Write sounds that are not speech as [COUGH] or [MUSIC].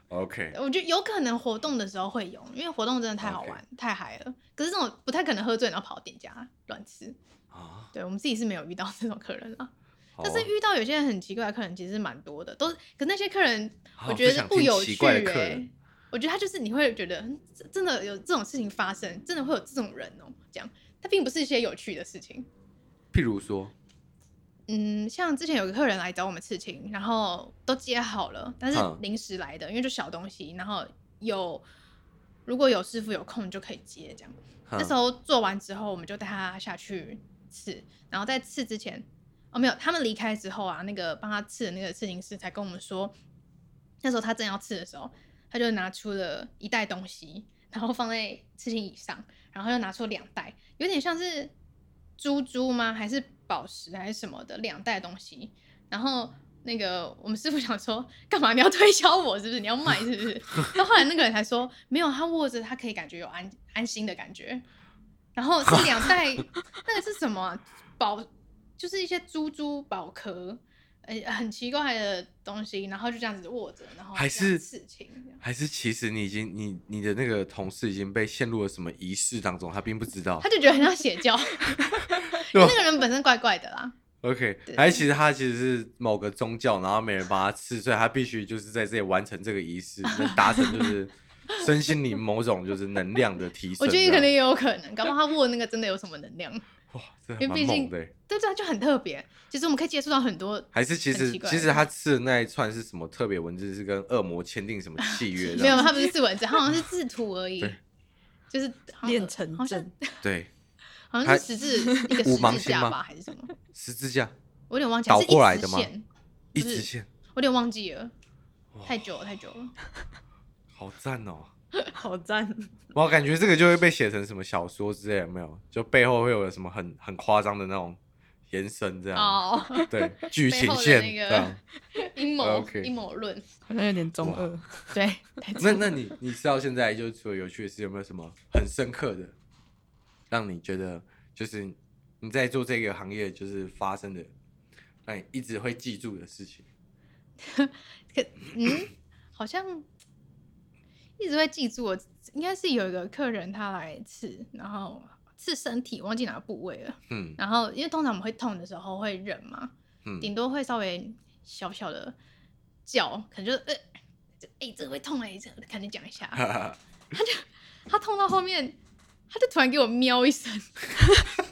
OK，啊我觉得有可能活动的时候会有，因为活动真的太好玩太嗨了。可是这种不太可能喝醉然后跑到店家乱吃。啊，对我们自己是没有遇到这种客人啊，好但是啊遇到有些人很奇怪的客人其实蛮多的，都是可那些客人好啊我觉得是想不听有奇趣怪的哎、客人我觉得他就是你会觉得嗯这真的有这种事情发生，真的会有这种人哦、这样他并不是一些有趣的事情。譬如说，嗯，像之前有个客人来找我们刺青，然后都接好了，但是嗯临时来的，因为就小东西，然后有如果有师傅有空就可以接这样。那时哼候做完之后，我们就带他下去刺，然后在刺之前，哦没有，他们离开之后啊，那个帮他刺的那个刺青师才跟我们说，那时候他正要刺的时候，他就拿出了一袋东西，然后放在刺青椅上，然后又拿出两袋，有点像是珠珠吗？还是宝石还是什么的两袋东西，然后。那个我们师傅想说，干嘛你要推销我是不是？你要卖是不 [LAUGHS] 是？然后后来那个人才说，没有，他握着他可以感觉有安安心的感觉。然后是两 [LAUGHS] 袋，那个是什么啊、宝，就是一些珠珠宝壳，呃，很奇怪的东西。然后就这样子握着，然后还这样是刺青这样，还是其实你已经你你的那个同事已经被陷入了什么仪式当中，他并不知道他。就觉得很像邪 [LAUGHS] 教。因为那个人本身怪怪的啦， OK，对还是其实他其实是某个宗教，然后没人帮他吃，所以他必须就是在这里完成这个仪式，能达成就是 [LAUGHS] 身心灵某种就是啊能量的提升我这样。觉得可能也有可能，搞不好他握那个真的有什么能量。哇，这因为蛮毕猛竟的欸。对对啊，就很特别。其实我们可以接触到很多还是其很实奇怪其实他吃的那一串是什么特别文字？是跟恶魔签订什么契约的？啊 [LAUGHS] 没有，他不是自文字，他好像是制图而已对，就是好像练成好像真，对，好还像是十字一个五十芒字星架吗吧，还是什么？十字架我有点忘记了，倒是一过来直的吗线一不是直线，我有点忘记了哇，太久了，太久了。好赞哦！好赞，我感觉这个就会被写成什么小说之类，有没有？就背后会有什么很很夸张的那种延伸，这样、哦， [LAUGHS] [LAUGHS] 对剧背情后的线那这个样。阴谋哦 OK 阴谋 [LAUGHS] 论，好像有点中二。对， [LAUGHS] 那那你你知道现在就是除了有趣的事，有没有什么很深刻的，让你觉得就是你在做这个行业就是发生的，让你一直会记住的事情？可嗯，好像一直会记住我。应该是有一个客人他来刺，然后刺身体，忘记哪个部位了。嗯然后因为通常我们会痛的时候会忍嘛，嗯，顶多会稍微小小的叫，可能就是呃，就哎、这个会痛哎、这个赶紧讲一下。哈哈他痛到后面，他就突然给我喵一声，